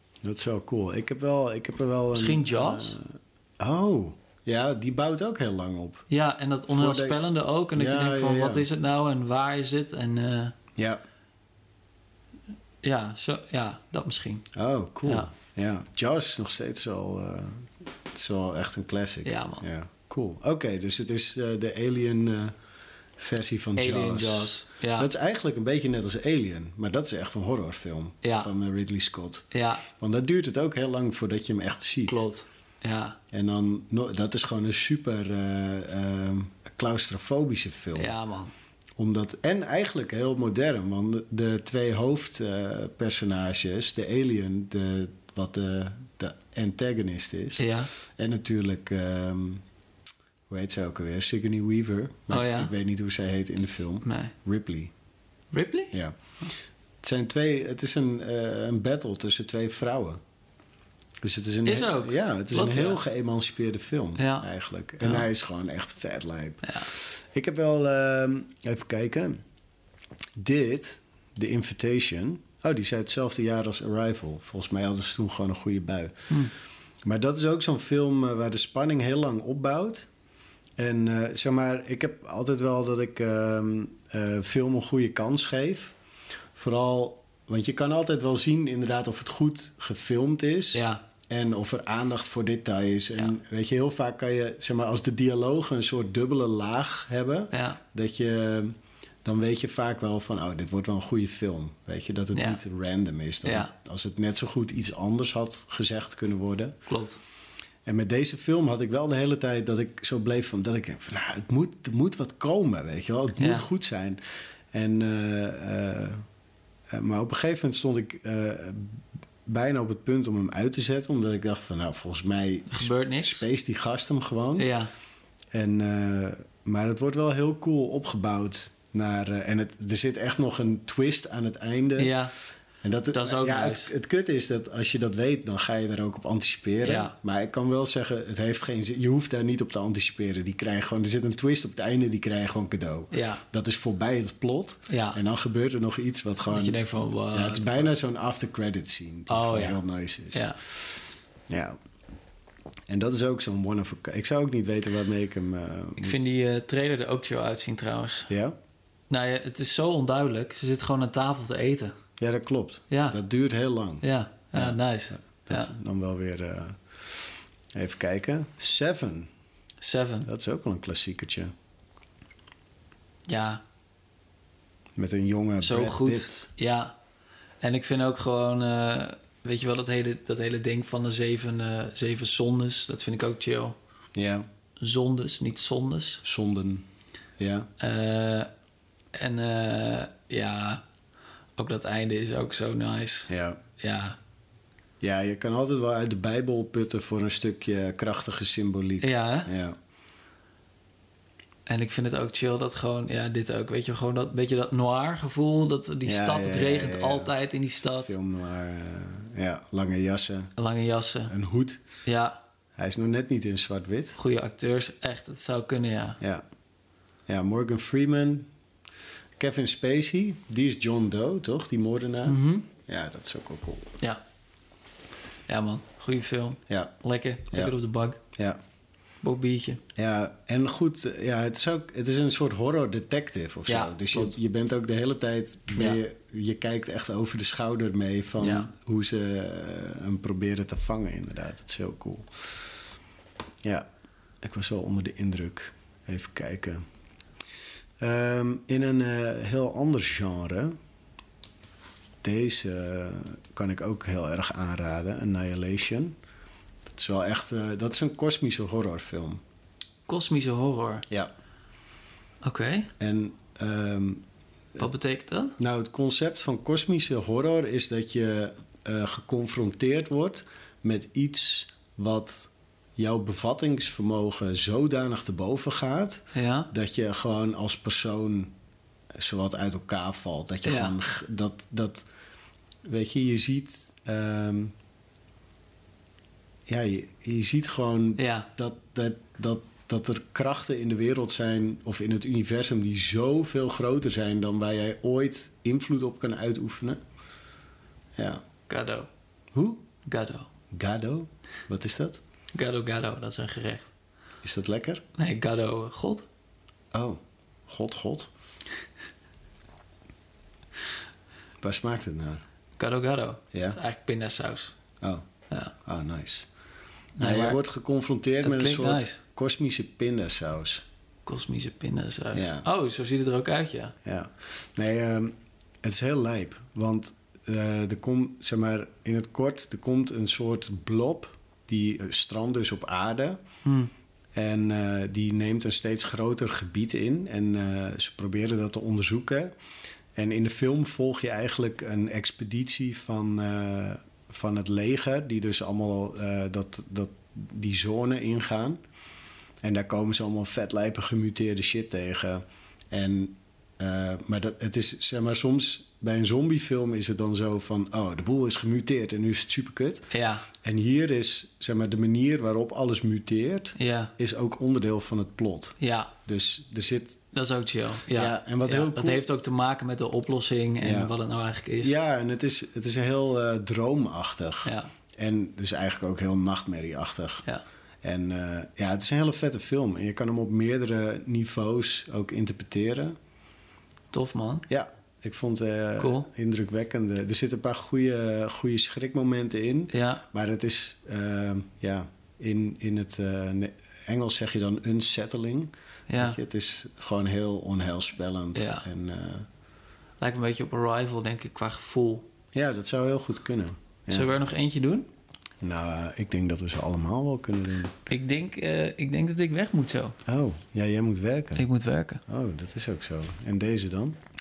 dat is wel cool. Ik heb, wel, ik heb er wel een... misschien Jaws. eh, oh, ja, die bouwt ook heel lang op. ja, en dat onheilspellende ook. En dat Ja, je denkt ja, van, ja. wat is het nou en waar is het? En eh, Ja. ja, zo, ja, dat misschien. Oh, cool. Ja. Ja. Jaws is nog steeds al... eh, het is wel echt een classic. Ja, man. Cool. Oké, dus het is eh, de alien eh, versie van Alien Jaws. Ja, Dat is eigenlijk een beetje net als Alien, maar dat is echt een horrorfilm Ja. van eh, Ridley Scott. ja Want dat duurt het ook heel lang voordat je hem echt ziet. klopt. Ja, En dan, no- dat is gewoon een super eh, ehm, claustrofobische film. ja man. Omdat, en eigenlijk heel modern, want de, de twee hoofdpersonages, de alien, de, wat de, de antagonist is. Ja, En natuurlijk, ehm, hoe heet ze ook alweer? Sigourney Weaver. Maar Oh ja. Ik weet niet hoe zij heet in de film. nee. Ripley. Ripley? Ja. Het, zijn twee, het is een, eh, een battle tussen twee vrouwen. Dus het is een, Is ook. Ja, het is Wat, een ja. heel geëmancipeerde film Ja. eigenlijk. En Ja. hij is gewoon echt vet lijp. Ja. Ik heb wel, ehm, even kijken. Dit, The Invitation. Oh, die zei hetzelfde jaar als Arrival. Volgens mij hadden ze toen gewoon een goede bui. Maar dat is ook zo'n film eh, waar de spanning heel lang opbouwt. En eh, zeg maar, ik heb altijd wel dat ik ehm, eh, film een goede kans geef. Vooral, want je kan altijd wel zien inderdaad of het goed gefilmd is. Ja, En of er aandacht voor detail is. En weet je, heel vaak kan je, zeg maar, als de dialogen een soort dubbele laag hebben. ja, Dat je, dan weet je vaak wel van, oh, dit wordt wel een goede film. Weet je, dat het Ja. niet random is. Dat Ja. het- als het net zo goed iets anders had gezegd kunnen worden. klopt. En met deze film had ik wel de hele tijd dat ik zo bleef van... dat ik denk van, nou, het moet, er moet wat komen, weet je wel. Het Ja. moet goed zijn. En, eh, eh, eh, maar op een gegeven moment stond ik eh, bijna op het punt om hem uit te zetten... omdat ik dacht van, nou, volgens mij Er gebeurt niks. space die gast hem gewoon. Ja, En, eh, maar het wordt wel heel cool opgebouwd. Naar, eh, en het, er zit echt nog een twist aan het einde. ja, En dat, Dat is ook ja, nice. het, het kut is dat als je dat weet, dan ga je daar ook op anticiperen. Ja. Maar ik kan wel zeggen, het heeft geen zin. Je hoeft daar niet op te anticiperen. Die krijgen gewoon, er zit een twist op het einde, die krijgen gewoon cadeau. ja, Dat is voorbij het plot. ja. En dan gebeurt er nog iets wat gewoon. Dat je denkt van, ja, wow. het is bijna zo'n after-credit scene. Die Oh, gewoon ja. heel nice is. Ja, Ja. En dat is ook zo'n one of a Ik zou ook niet weten waarmee ik hem. eh, ik vind die eh, trailer er ook chill uitzien trouwens. Ja? Nou ja, het is zo onduidelijk. Ze zit gewoon aan tafel te eten. ja, dat klopt. Ja, Dat duurt heel lang. ja, ja, nice. Dat Ja. dan wel weer. eh, even kijken. Seven. Seven. Dat is ook wel een klassiekertje. Ja, Met een jonge zo Brad goed. Pitt. Ja. En ik vind ook gewoon, eh, weet je wel, dat hele, dat hele ding van de zeven, eh, zeven zondes. Dat vind ik ook chill. Ja, Zondes, niet zondes. zonden. Ja, Eh, en eh, ja, Ook dat einde is ook zo nice. Ja. Ja. ja, je kan altijd wel uit de Bijbel putten voor een stukje krachtige symboliek. Ja, hè? Ja. En ik vind het ook chill dat gewoon, ja, dit ook, weet je, gewoon dat beetje dat noir gevoel, dat die Ja, stad, ja, het ja, regent ja, ja. altijd in die stad. Film noir, eh, ja, lange jassen, Lange jassen. een hoed. Ja, Hij is nog net niet in zwart-wit. goede acteurs, echt, het zou kunnen, ja. Ja. ja, Morgan Freeman, Kevin Spacey, die is John Doe, toch? Die moordenaar. Mhm. Ja, dat is ook wel cool. Ja. Ja, man, goede film. Ja, Lekker, lekker Ja. op de bank. ja. Bokbiertje. Ja, en goed, eh, ja, het, is ook, het is een soort horror detective of Ja, zo. Dus je, klopt. je bent ook de hele tijd, ben Ja. je, je kijkt echt over de schouder mee van Ja. hoe ze eh, hem proberen te vangen inderdaad. Dat is heel cool. Ja, ik was wel onder de indruk. Even kijken. Ehm, in een eh, heel ander genre. Deze eh, kan ik ook heel erg aanraden. Annihilation. Dat is wel echt... eh, dat is een kosmische horrorfilm. Kosmische horror. Ja. Oké, En ehm, wat betekent dat? nou, het concept van kosmische horror is dat je eh, geconfronteerd wordt met iets wat jouw bevattingsvermogen zodanig te boven gaat Ja. dat je gewoon als persoon zowat uit elkaar valt. Dat je Ja. gewoon g- dat, dat weet je, je ziet. ehm, ja, je, je ziet gewoon Ja, dat, dat, dat, dat er krachten in de wereld zijn of in het universum die zoveel groter zijn dan waar jij ooit invloed op kan uitoefenen. Ja. gado. Hoe? Gado. Gado? Wat is dat? Gado, gado, dat is een gerecht. Is dat lekker? Nee, gado, eh, god. Oh, god, god. Waar smaakt het naar? Gado, gado. Ja. Dat is eigenlijk pindasaus. Oh, Ja. oh nice. Nee, Ja, je maar- wordt geconfronteerd met Het een klinkt soort nice. kosmische pindasaus. Kosmische pindasaus. Ja. Oh, zo ziet het er ook uit, ja. Ja. Nee, ehm, het is heel lijp. Want eh, er komt, zeg maar, in het kort, er komt een soort blob. Die eh, strandt dus op aarde. En eh, die neemt een steeds groter gebied in. En eh, ze proberen dat te onderzoeken. En in de film volg je eigenlijk een expeditie van, eh, van het leger, die dus allemaal eh, dat, dat, die zone ingaan. En daar komen ze allemaal vetlijpen gemuteerde shit tegen. En, eh, maar, dat, het is, zeg maar soms bij een zombiefilm is het dan zo van... oh, de boel is gemuteerd en nu is het superkut. Ja, En hier is zeg maar, de manier waarop alles muteert... ja, is ook onderdeel van het plot. ja. Dus er zit... Dat is ook chill. Ja, Ja, en wat Ja, heel Dat cool- heeft ook te maken met de oplossing en Ja. wat het nou eigenlijk is. Ja, en het is, het is heel eh, droomachtig. ja, En dus eigenlijk ook heel nachtmerrieachtig. ja. En eh, ja, het is een hele vette film. En je kan hem op meerdere niveaus ook interpreteren. Tof, man. Ja, ik vond eh Cool. indrukwekkende. Er zitten een paar goede, goede schrikmomenten in. Ja, Maar het is, eh, ja, in, in het eh, ne- Engels zeg je dan unsettling. ja. Weet je, Het is gewoon heel onheilspellend. Ja. En eh, Lijkt me een beetje op Arrival, denk ik, qua gevoel. ja, dat zou heel goed kunnen. Ja. Zullen we er nog eentje doen? Nou, eh, ik denk dat we ze allemaal wel kunnen doen. Ik denk, eh, ik denk dat ik weg moet zo. Oh, ja, jij moet werken. Ik moet werken. Oh, dat is ook zo. En deze dan?